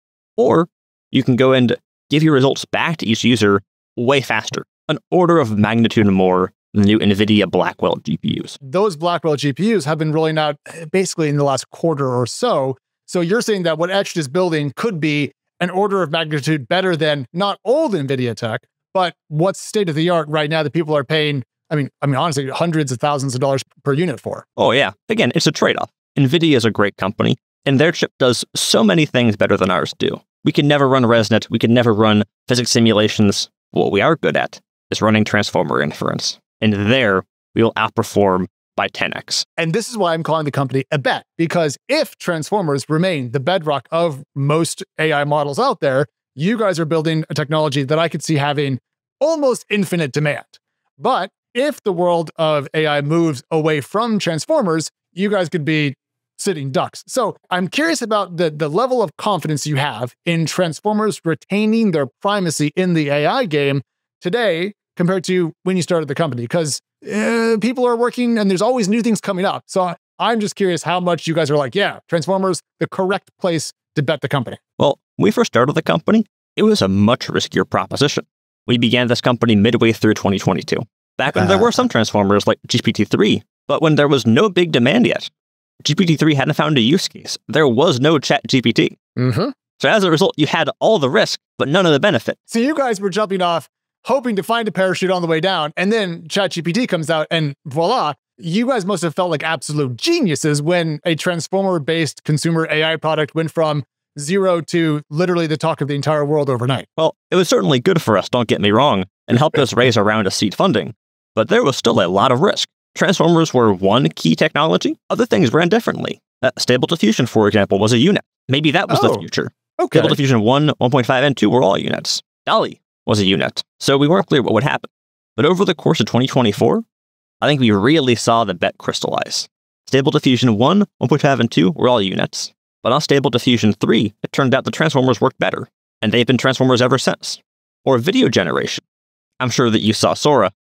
or you can go and give your results back to each user way faster, an order of magnitude more than the new NVIDIA Blackwell GPUs. Those Blackwell GPUs have been rolling out eh, basically in the last quarter or so. So you're saying that what Etched is building could be an order of magnitude better than not old NVIDIA tech, but what's state of the art right now that people are paying. I mean, I mean, honestly, hundreds of thousands of dollars per unit for. Oh, yeah. Again, it's a trade off. NVIDIA is a great company, and their chip does so many things better than ours do. We can never run ResNet, we can never run physics simulations. What we are good at is running transformer inference. And there, we will outperform by 10x. And this is why I'm calling the company a bet, because if transformers remain the bedrock of most AI models out there, you guys are building a technology that I could see having almost infinite demand. But if the world of AI moves away from transformers, you guys could be sitting ducks. So I'm curious about the, the level of confidence you have in transformers retaining their primacy in the AI game today compared to when you started the company, because uh, people are working and there's always new things coming up. So I'm just curious how much you guys are like, yeah, Transformers, the correct place to bet the company. Well, when we first started the company, it was a much riskier proposition. We began this company midway through 2022, back when there were some transformers like GPT 3, but when there was no big demand yet. GPT 3 hadn't found a use case. There was no Chat GPT. Mm-hmm. So as a result, you had all the risk, but none of the benefit. So you guys were jumping off, hoping to find a parachute on the way down, and then ChatGPT comes out, and voila, you guys must have felt like absolute geniuses when a transformer-based consumer AI product went from zero to literally the talk of the entire world overnight. Well, it was certainly good for us, don't get me wrong, and helped us raise around a round of seed funding, but there was still a lot of risk. Transformers were one key technology, other things ran differently. Uh, Stable Diffusion, for example, was a U-Net. Maybe that was the Oh. future. Okay. Stable Diffusion 1, 1.5, and 2 were all U-Nets. DALL-E was a U-Net, so we weren't clear what would happen. But over the course of 2024, I think we really saw the bet crystallize. Stable Diffusion 1, 1.5, and 2 were all U-Nets. But on Stable Diffusion 3, it turned out the Transformers worked better, and they've been Transformers ever since. Or video generation. I'm sure that you saw Sora.